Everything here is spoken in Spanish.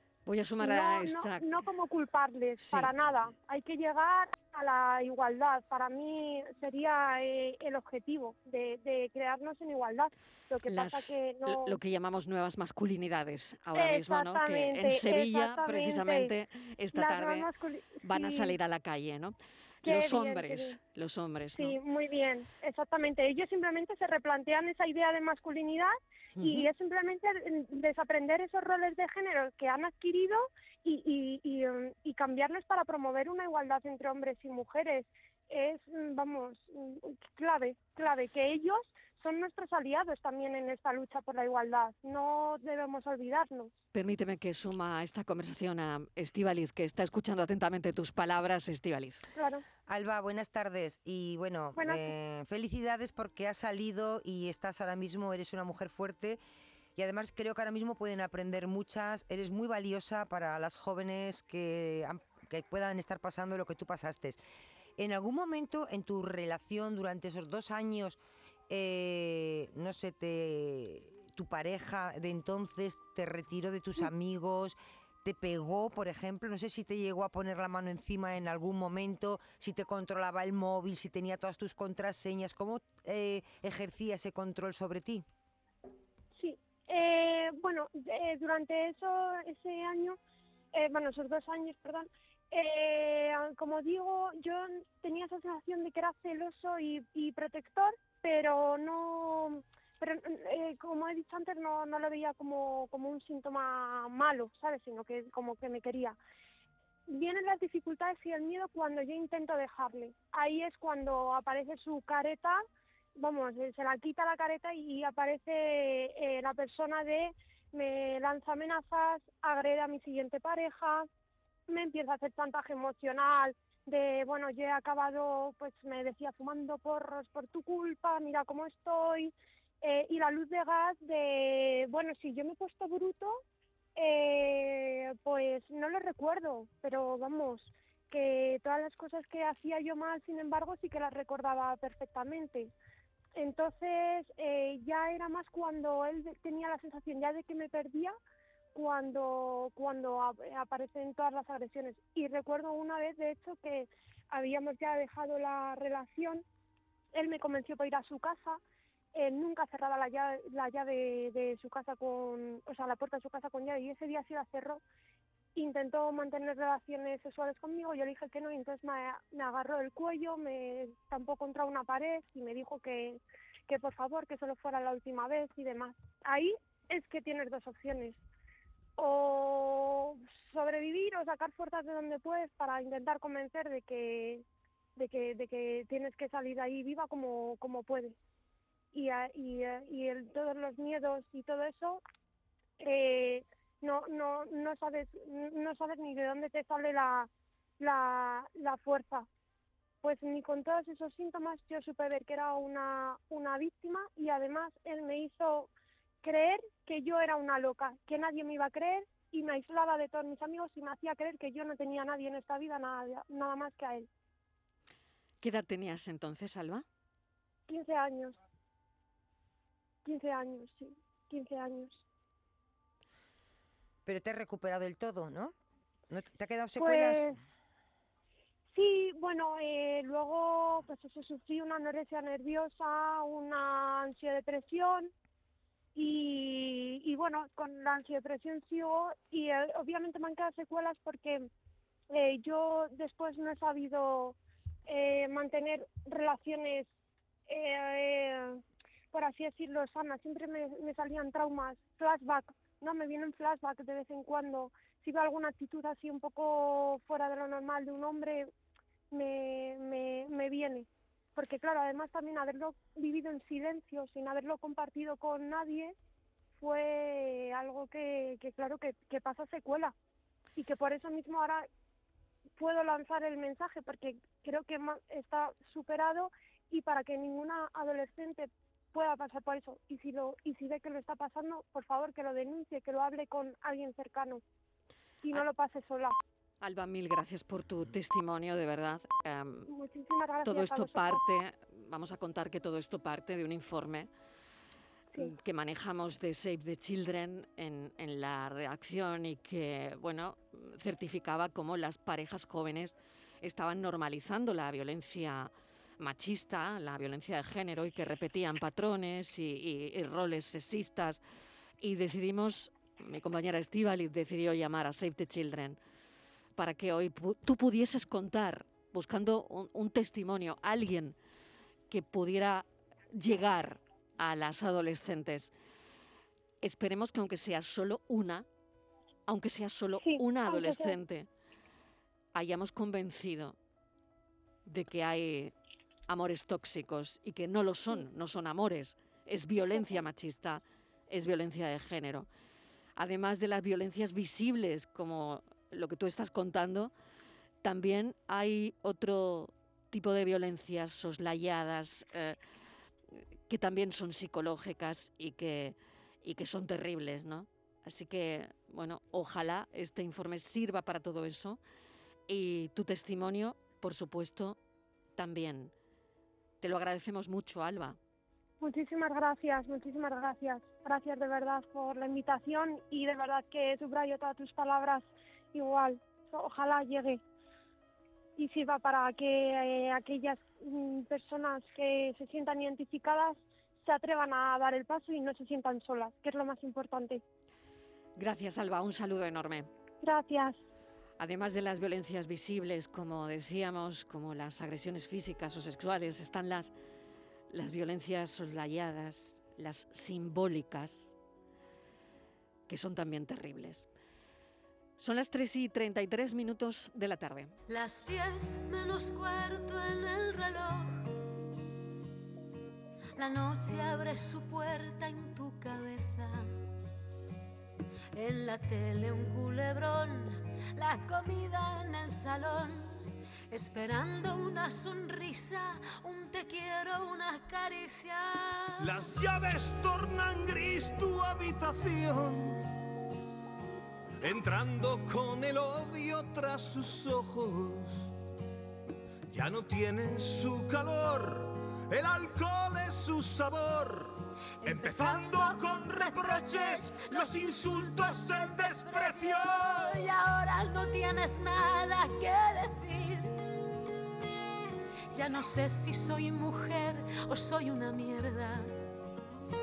Voy a sumar no, a no- esta... no como culparles, Sí. para nada. Hay que llegar a la igualdad. Para mí sería eh, el objetivo de, de crearnos en igualdad. Lo que pasa que no... lo que llamamos nuevas masculinidades ahora mismo, ¿no? Que en Sevilla, precisamente, esta las tarde van a salir a la calle, ¿no? Qué los bien, hombres, los hombres, ¿no? Sí, muy bien, exactamente. Ellos simplemente se replantean esa idea de masculinidad y es simplemente desaprender esos roles de género que han adquirido y, y, y, y cambiarlos para promover una igualdad entre hombres y mujeres. Es, mm, vamos, mm, clave, clave, que ellos son nuestros aliados también en esta lucha por la igualdad. No debemos olvidarnos. Permíteme que suma a esta conversación a Estivaliz, que está escuchando atentamente tus palabras, Estivaliz. Claro. Alba, buenas tardes y bueno, Buenas- eh, felicidades porque has salido y estás ahora mismo, eres una mujer fuerte y además creo que ahora mismo pueden aprender muchas, eres muy valiosa para las jóvenes que, que puedan estar pasando lo que tú pasaste. ¿En algún momento en tu relación durante esos dos años, eh, no sé, te, tu pareja de entonces te retiró de tus amigos, te pegó, por ejemplo? No sé si te llegó a poner la mano encima en algún momento, si te controlaba el móvil, si tenía todas tus contraseñas. ¿Cómo eh, ejercía ese control sobre ti? Sí, eh, bueno, eh, durante eso, ese año, eh, bueno, esos dos años, perdón, eh, como digo, yo tenía esa sensación de que era celoso y, y protector, pero no, pero eh, como he dicho antes, no, no lo veía como, como un síntoma malo, ¿sabes? Sino que como que me quería. Vienen las dificultades y el miedo cuando yo intento dejarle. Ahí es cuando aparece su careta vamos, eh, se la quita la careta y aparece eh, la persona de me lanza amenazas, agrede a mi siguiente pareja, me empieza a hacer chantaje emocional de, bueno, yo he acabado, pues me decía, fumando porros por tu culpa, mira cómo estoy, eh, y la luz de gas de, bueno, si yo me he puesto bruto, eh, pues no lo recuerdo, pero vamos, que todas las cosas que hacía yo mal, sin embargo, sí que las recordaba perfectamente. Entonces, eh, ya era más cuando él tenía la sensación ya de que me perdía, cuando, cuando aparecen todas las agresiones. Y recuerdo una vez, de hecho, que habíamos ya dejado la relación, él me convenció para ir a su casa, él nunca cerraba la llave, la llave de su casa con, o sea, la puerta de su casa con llave, y ese día sí la cerró. Intentó mantener relaciones sexuales conmigo, yo le dije que no y entonces me, agarró el cuello, me estampó contra una pared y me dijo que, que por favor, que solo fuera la última vez y demás. Ahí es que tienes dos opciones, o sobrevivir o sacar fuerzas de donde puedes para intentar convencer de que de que, de que tienes que salir ahí viva como, como puedes. Y, y, y todos los miedos y todo eso eh, no, no, no sabes, no sabes ni de dónde te sale la, la, la fuerza. Pues ni con todos esos síntomas yo supe ver que era una, una víctima y además él me hizo creer que yo era una loca, que nadie me iba a creer y me aislaba de todos mis amigos y me hacía creer que yo no tenía a nadie en esta vida, nada, nada más que a él. ¿Qué edad tenías entonces, Alba? 15 años. 15 años, sí, 15 años. Pero te has recuperado del todo, ¿no? ¿No te ha quedado secuelas? Pues, sí, bueno, eh, luego pues eso, sufrí una anorexia nerviosa, una ansia depresión y, y bueno, con la ansia depresión sigo y eh, obviamente me han quedado secuelas porque eh, yo después no he sabido mantener relaciones por así decirlo, sanas. Siempre me, me salían traumas, flashbacks no me vienen flashbacks de vez en cuando. Si veo alguna actitud así un poco fuera de lo normal de un hombre, me, me, me viene. Porque claro, además también haberlo vivido en silencio, sin haberlo compartido con nadie, fue algo que, que claro, que, que pasa secuela. Y que por eso mismo ahora puedo lanzar el mensaje, porque creo que está superado y para que ninguna adolescente pueda pasar por eso y si lo y si ve que lo está pasando, por favor que lo denuncie, que lo hable con alguien cercano y no ah. lo pase sola. Alba, mil gracias por tu testimonio, de verdad. Em, Muchísimas gracias. Todo esto parte, vamos a contar que todo esto parte de un informe que manejamos de Save the Children en, en la redacción y que, bueno, certificaba cómo las parejas jóvenes estaban normalizando la violencia machista, la violencia de género y que repetían patrones y, roles sexistas. Y decidimos, mi compañera Estivali decidió llamar a Save the Children para que hoy tú pudieses contar, buscando un, un testimonio, alguien que pudiera llegar a las adolescentes. Esperemos que aunque sea solo una, aunque sea solo una adolescente, hayamos convencido de que hay amores tóxicos y que no lo son, no son amores, es violencia machista, es violencia de género. Además de las violencias visibles, como lo que tú estás contando, también hay otro tipo de violencias soslayadas eh, que también son psicológicas y que, y que son terribles, ¿no? Así que, bueno, ojalá este informe sirva para todo eso y tu testimonio, por supuesto, también. Te lo agradecemos mucho, Alba. Muchísimas gracias, muchísimas gracias. Gracias de verdad por la invitación y de verdad que subrayo todas tus palabras igual. Ojalá llegue y sirva para que eh, aquellas mm, personas que se sientan identificadas se atrevan a dar el paso y no se sientan solas, que es lo más importante. Gracias, Alba. Un saludo enorme. Gracias. Además de las violencias visibles, como decíamos, como las agresiones físicas o sexuales, están las, las violencias soslayadas, las simbólicas, que son también terribles. Son las 3 y 33 minutos de la tarde. Las 10 menos cuarto en el reloj. La noche abre su puerta en tu cabeza en la tele un culebrón, la comida en el salón esperando una sonrisa, un te quiero, una caricia. Las llaves tornan gris tu habitación, entrando con el odio tras sus ojos. Ya no tiene su calor, el alcohol es su sabor. Empezando con reproches, los insultos, el desprecio. Y ahora no tienes nada que decir. Ya no sé si soy mujer o soy una mierda.